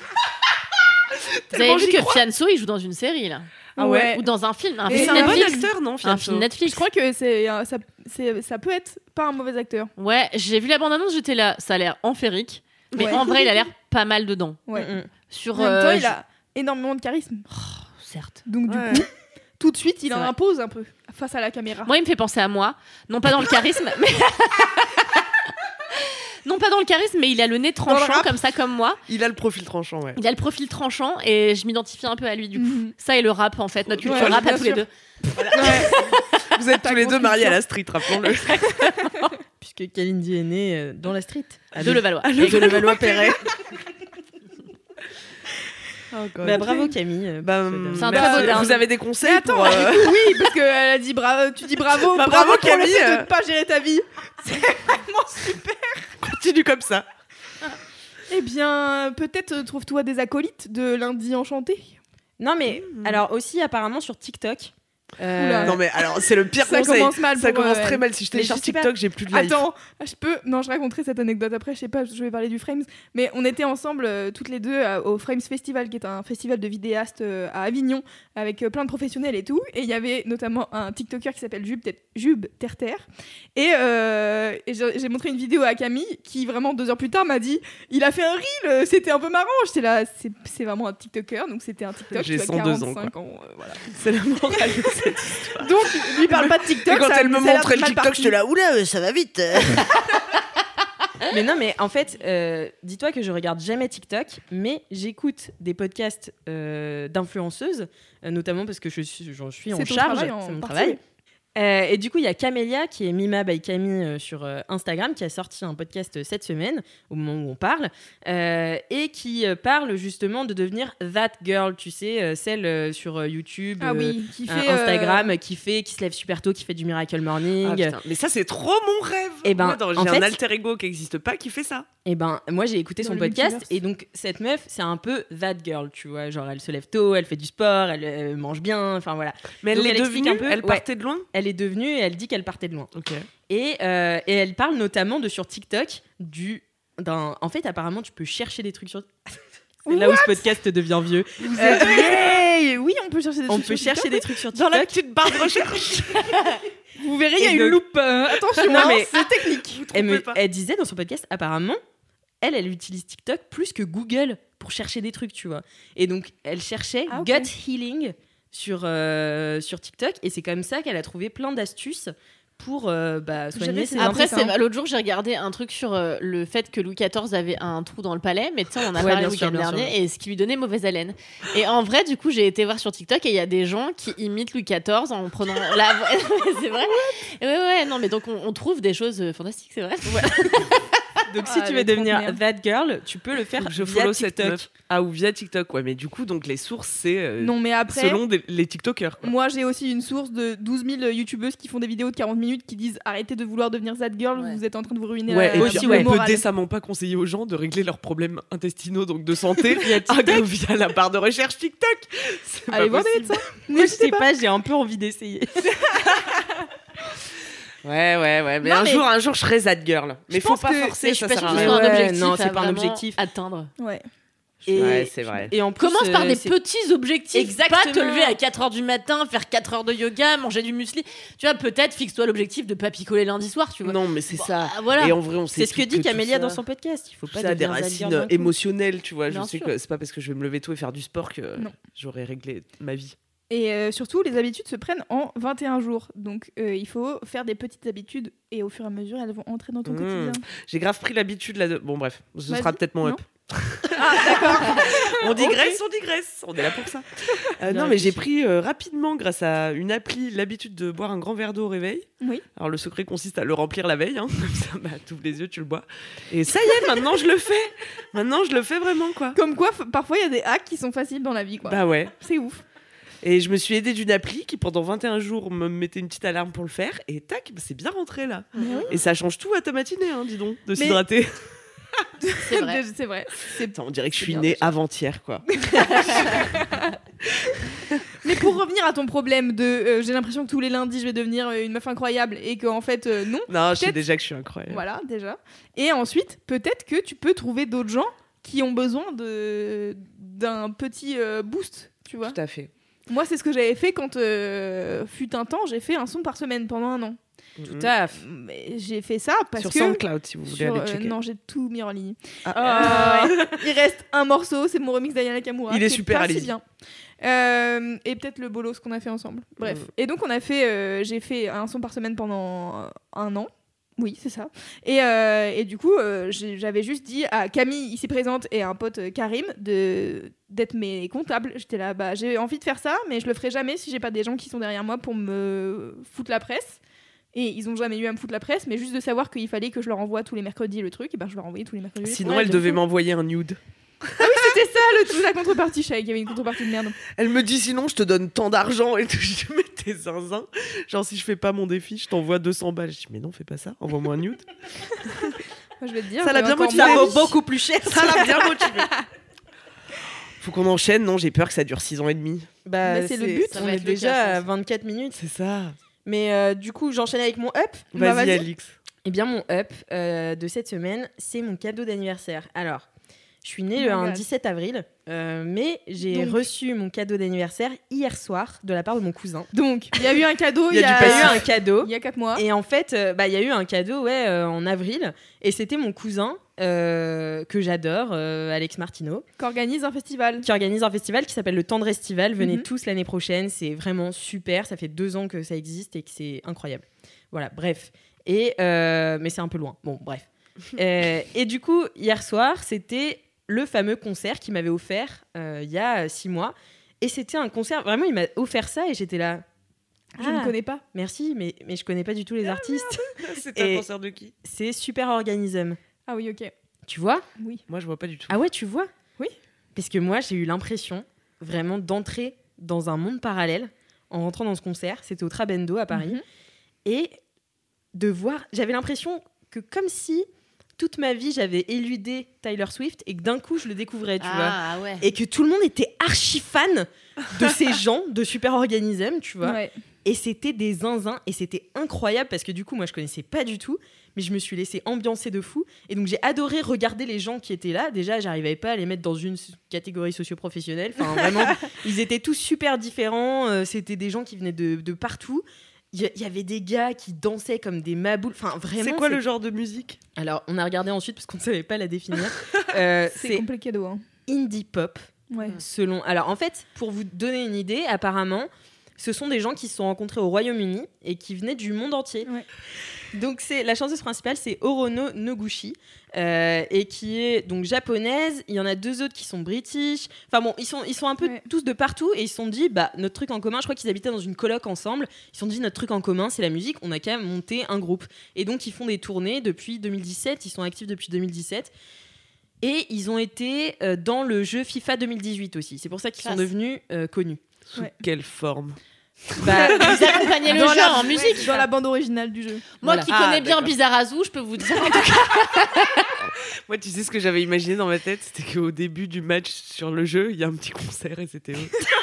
Vous avez Tellement vu j'y que crois. Fianso, il joue dans une série, là. Ah ouais. Ou dans un film. Un Et C'est film un bon Netflix. acteur, non, un Fianso film Je Netflix. crois que c'est un- ça, c'est- ça peut être pas un mauvais acteur. Ouais, j'ai vu la bande-annonce, j'étais là. Ça a l'air enférique. Mais Ouais. en vrai, il a l'air pas mal dedans. Ouais. Mm-mm. Sur, En même euh, temps, il je- a énormément de charisme. Certes. Donc Ouais. du coup, tout de suite, il C'est en vrai. impose un peu face à la caméra. Moi, il me fait penser à moi. Non pas dans le charisme, mais. Non pas dans le charisme, mais il a le nez le tranchant rap. comme ça comme moi. Il a le profil tranchant, ouais. Il a le profil tranchant et je m'identifie un peu à lui du coup. Mhm. Ça et le rap en fait, notre culture Ouais, rap à bien tous les sûr. deux. Vous êtes tous les grosse deux mariés à culture. la street, rappelons-le. Puisque Kalindi est née euh, dans la street. À De Levallois. Levallois. Et de Levallois-Perret. Bah, Bah, bravo Camille. euh, bah, pour ce down. C'est un merci. très beau down. Vous avez des conseils Mais attends, pour, euh, oui, parce qu'elle a dit bravo, tu dis bravo, Bah, bravo, bravo, pour le Camille, fait de euh. ne pas gérer ta vie. Continue comme ça. Eh bien, peut-être euh, trouve-toi des acolytes de lundi enchanté. Non mais alors aussi apparemment sur TikTok. euh, Oula. Non mais alors c'est le pire Ça conseil. commence mal Ça pour, commence euh, très mal. Si je Mais télécharge je sais pas. TikTok, j'ai plus de live. Attends, je peux. Non, je raconterai cette anecdote après, je sais pas, je vais parler du Frames. Mais on était ensemble, euh, toutes les deux, euh, au Frames Festival, qui est un festival de vidéastes euh, à Avignon, avec euh, plein de professionnels et tout. Et il y avait notamment un TikToker qui s'appelle Jube, Ter- Jube Terter. Et, euh, et j'ai j'ai montré une vidéo à Camille, qui vraiment deux heures plus tard m'a dit Il a fait un reel, euh, c'était un peu marrant. J'étais là, c'est c'est vraiment un TikToker, donc c'était un TikTok. J'ai tu as 102 ans, 45 ans, euh, voilà. C'est la morale. Donc, lui parle pas de TikTok. Et quand ça- elle me ça a l'air montrait le mal TikTok, parti. j'étais là, oula, euh, ça va vite. Mais non mais en fait, euh, dis-toi que je regarde jamais TikTok, mais j'écoute des podcasts euh, d'influenceuses, euh, notamment parce que je suis, j'en suis en C'est ton charge, travail en c'est mon partie. travail. Euh, et du coup, il y a Camélia qui est Mima by Camille euh, sur euh, Instagram qui a sorti un podcast euh, cette semaine au moment où on parle euh, et qui euh, parle justement de devenir that girl, tu sais, euh, celle euh, sur euh, YouTube, Ah euh, oui, qui euh, fait. euh, Instagram qui fait qui se lève super tôt, qui fait du miracle Ah, morning. Ah, mais ça c'est trop mon rêve. Eh ben, Moi, dans- en j'ai un fait- alter ego qui n'existe pas qui fait ça. Et ben, moi j'ai écouté Dans son le podcast multiverse. et donc cette meuf, c'est un peu that girl, tu vois, genre elle se lève tôt, elle fait du sport, elle euh, mange bien, enfin voilà. Mais elle Donc, l'est elle explique devenue. un peu, elle ouais. partait de loin. Elle est devenue et elle dit qu'elle partait de loin. Ok. Et, euh, et elle parle notamment de sur TikTok du d'un en fait apparemment tu peux chercher des trucs sur C'est là où ce podcast devient vieux. Euh, Vous êtes vieille Oui, on peut chercher des On trucs peut sur chercher des trucs sur Dans TikTok. la petite barre de recherche. TikTok. Vous verrez, il y a Et une donc- loupe. euh, Attention, Non, hein, mais- c'est technique. elle, me- trompez pas. elle disait dans son podcast, apparemment, elle, elle utilise TikTok plus que Google pour chercher des trucs, tu vois. Et donc, elle cherchait Ah, ok. gut healing sur, euh, sur TikTok, et c'est comme ça qu'elle a trouvé plein d'astuces pour euh, bah, soigner Gérer ses ses implants. Après, impressions. c'est- l'autre jour, j'ai regardé un truc sur euh, le fait que Louis XIV avait un trou dans le palais, mais tu sais, on en a Ouais, parlé bien le sûr, week-end bien sûr. dernier, et ce qui lui donnait mauvaise haleine. Et en vrai, du coup, j'ai été voir sur TikTok, et il y a des gens qui imitent Louis XIV en prenant la voix. c'est vrai Ouais, ouais, non, mais donc on, on trouve des choses euh, fantastiques, c'est vrai. Donc, Ah, si tu elle veux est trop devenir merde. that girl, tu peux le faire Faut que je via follow cette TikTok. meuf. Ah ou via TikTok. Ouais, mais du coup donc les sources c'est euh, Non, mais après, selon des- les TikTokers. quoi. moi j'ai aussi une source de 12 000 youtubeuses qui font des vidéos de 40 minutes qui disent arrêtez de vouloir devenir that girl, Ouais. vous êtes en train de vous ruiner Ouais, la et la- aussi, puis le ouais. on peut euh, moral. décemment pas conseiller aux gens de régler leurs problèmes intestinaux, donc de santé, via, via la barre de recherche TikTok. C'est pas Allez voir des possible. médecins. Moi, je N'hésitez sais pas. pas, j'ai un peu envie d'essayer. Ouais, ouais, ouais. Mais Non, un mais- jour, un jour, je serai that girl. Mais faut pense pas que- mais forcer, je suis ça pas sert sûre à que ce Ouais, rien. soit un ouais, objectif non, à c'est pas un vraiment objectif. Atteindre. Ouais. Et- Ouais, c'est vrai. Et en plus, Commence par euh, des c'est- petits objectifs. Exactement. Pas te lever à 4h du matin, faire 4 heures de yoga, manger du muesli. Tu vois, peut-être fixe-toi l'objectif de pas picoler lundi soir, tu vois. Non, mais c'est Bon, ça. ah, voilà. Et en vrai, on sait C'est ce que tous dit tout Camélia ça- dans son podcast. Il faut tout pas ça a des devenir Zadie d'un racines coup. émotionnelles, tu vois. Bien je sais sûr. que c'est pas parce que je vais me lever tôt et faire du sport que Non. j'aurai réglé ma vie. Et euh, surtout, les habitudes se prennent en 21 jours. Donc, euh, il faut faire des petites habitudes et au fur et à mesure, elles vont entrer dans ton Mmh. quotidien. J'ai grave pris l'habitude là de. Bon, bref, ce Vas-y. sera peut-être mon Non. up. on digresse, on digresse. On est là pour ça. Euh, non, mais j'ai pris euh, rapidement, grâce à une appli, l'habitude de boire un grand verre d'eau au réveil. Oui. Alors, le secret consiste à le remplir la veille. Hein. Comme ça, bah, t'ouvres les yeux, tu le bois. Et ça y est, maintenant, je le fais. Maintenant, je le fais vraiment, quoi. Comme quoi, f- parfois, il y a des hacks qui sont faciles dans la vie. Quoi. Bah ouais. C'est ouf. Et je me suis aidée d'une appli qui, pendant 21 jours, me mettait une petite alarme pour le faire. Et tac, bah, c'est bien rentré là. Mais Ah oui. Et ça change tout à ta matinée, hein, dis donc, de s'hydrater. s'hydrater. C'est vrai. C'est vrai. Putain, On dirait que je C'est suis bien née déjà. avant-hier, quoi. Mais pour revenir à ton problème de euh, j'ai l'impression que tous les lundis, je vais devenir euh, une meuf incroyable et qu'en fait, euh, non. Non, je sais Peut-être- déjà que je suis incroyable. Voilà, déjà. Et ensuite, peut-être que tu peux trouver d'autres gens qui ont besoin de d'un petit euh, boost, tu vois. Tout à fait. Moi, c'est ce que j'avais fait quand euh, fut un temps, j'ai fait un son par semaine pendant un an. Mhm. Tout à fait. Mais j'ai fait ça parce Sur que SoundCloud, si vous voulez sur, aller euh, checker. non, j'ai tout mis en ligne. Ah, Euh, il reste un morceau, c'est mon remix d'Ayana Kamura. Il est qui super, pas allez-y. si bien. Euh, et peut-être le bolos qu'on a fait ensemble. Bref. Mm. Et donc on a fait, euh, j'ai fait un son par semaine pendant euh, un an. Oui, c'est ça. Et, euh, et du coup, euh, j'ai- j'avais juste dit à Camille ici présente et à un pote euh, Karim de d'être mes comptables. J'étais là, bah j'ai envie de faire ça, mais je le ferai jamais si j'ai pas des gens qui sont derrière moi pour me foutre la presse. Et ils ont jamais eu à me foutre la presse, mais juste de savoir qu'il fallait que je leur envoie tous les mercredis le truc, et ben je leur envoyais tous les mercredis. le Sinon, truc. elle devait m'envoyer un nude. C'était ça le truc, la contrepartie, je savais qu'il y avait une contrepartie de merde. Elle me dit sinon, je te donne tant d'argent et tout. Je dis, mais t'es zinzin. Genre, si je fais pas mon défi, je t'envoie 200 balles. Je dis, mais non, fais pas ça, envoie-moi un nude. Moi, je vais te dire. Ça l'a j'ai bien encore motivé. moins Ça envie. beaucoup plus cher. Ça l'a bien motivé. Faut qu'on enchaîne, non, j'ai peur que ça dure 6 ans et demi. Bah, Mais c'est le c'est- but. Ça On va est être le déjà cas, je à pense. 24 minutes. C'est ça. Mais euh, du coup, j'enchaîne avec mon up. Vas-y, Bah, vas-y. Alix. Eh bien, mon up euh, de cette semaine, c'est mon cadeau d'anniversaire. Alors, je suis née le Oh my un God. 17 avril, euh, mais j'ai Donc. reçu mon cadeau d'anniversaire hier soir de la part de mon cousin. Donc, il y a eu un cadeau il y Il y a, a eu un cadeau. il y a 4 mois. Et en fait, euh, bah, il y a eu un cadeau ouais, euh, en avril, et c'était mon cousin euh, que j'adore, euh, Alex Martineau, Qu'organise un festival. qui organise un festival qui s'appelle le Tendre Estival. Venez Mhm. tous l'année prochaine, c'est vraiment super. Ça fait deux ans que ça existe et que c'est incroyable. Voilà, bref. Et euh, mais c'est un peu loin. Bon, bref. Euh, et du coup, hier soir, c'était le fameux concert qu'il m'avait offert euh, il y a six mois. Et c'était un concert, vraiment, il m'a offert ça et j'étais là. Je Ah, ne connais pas. Merci, mais, mais je connais pas du tout les artistes. C'est un Et- concert de qui C'est Super Organism. Ah oui, ok. Tu vois Oui. Moi, je vois pas du tout. Ah ouais, tu vois Oui. Parce que moi, j'ai eu l'impression vraiment d'entrer dans un monde parallèle en rentrant dans ce concert. C'était au Trabendo à Paris. Mhm. Et de voir, j'avais l'impression que comme si toute ma vie, j'avais éludé Tyler Swift et que d'un coup, je le découvrais, tu vois. Ah ouais. Et que tout le monde était archi fan de ces gens, de Super Organism, tu Bah, vois. Ouais. Et c'était des zinzins et c'était incroyable parce que du coup, moi, je connaissais pas du tout, mais je me suis laissée ambiancer de fou. Et donc, j'ai adoré regarder les gens qui étaient là. Déjà, j'arrivais pas à les mettre dans une s- catégorie socio-professionnelle. Enfin, vraiment, ils étaient tous super différents. Euh, c'était des gens qui venaient de, de partout. Il y, a- il y avait des gars qui dansaient comme des maboules. Enfin, vraiment. C'est quoi le c'est- genre de musique Alors, on a regardé ensuite parce qu'on ne savait pas la définir. Euh, C'est c'est compliqué cadeau. Hein. indie pop Ouais. selon. Alors en fait, pour vous donner une idée, apparemment, ce sont des gens qui se sont rencontrés au Royaume-Uni et qui venaient du monde entier. Ouais. Donc c'est la chanteuse principale, c'est Orono Noguchi euh, et qui est donc japonaise. Il y en a deux autres qui sont british. Enfin bon, ils sont ils sont un peu Ouais. tous de partout et ils se sont dit bah notre truc en commun. Je crois qu'ils habitaient dans une coloc ensemble. Ils se sont dit notre truc en commun, c'est la musique. On a qu'à monter un groupe. Et donc ils font des tournées depuis 2017. Ils sont actifs depuis 2017. Et ils ont été euh, dans le jeu FIFA 2018 aussi. C'est pour ça qu'ils sont Classe. devenus euh, connus. Sous Ouais. quelle forme Bah, Vous accompagnez le Dans la- genre en musique. Dans la bande originale du jeu. Moi Voilà. qui Ah, connais bien d'accord. Bizarrazou, je peux vous dire. Moi, tu sais ce que j'avais imaginé dans ma tête C'était qu'au début du match sur le jeu, il y a un petit concert et c'était eux.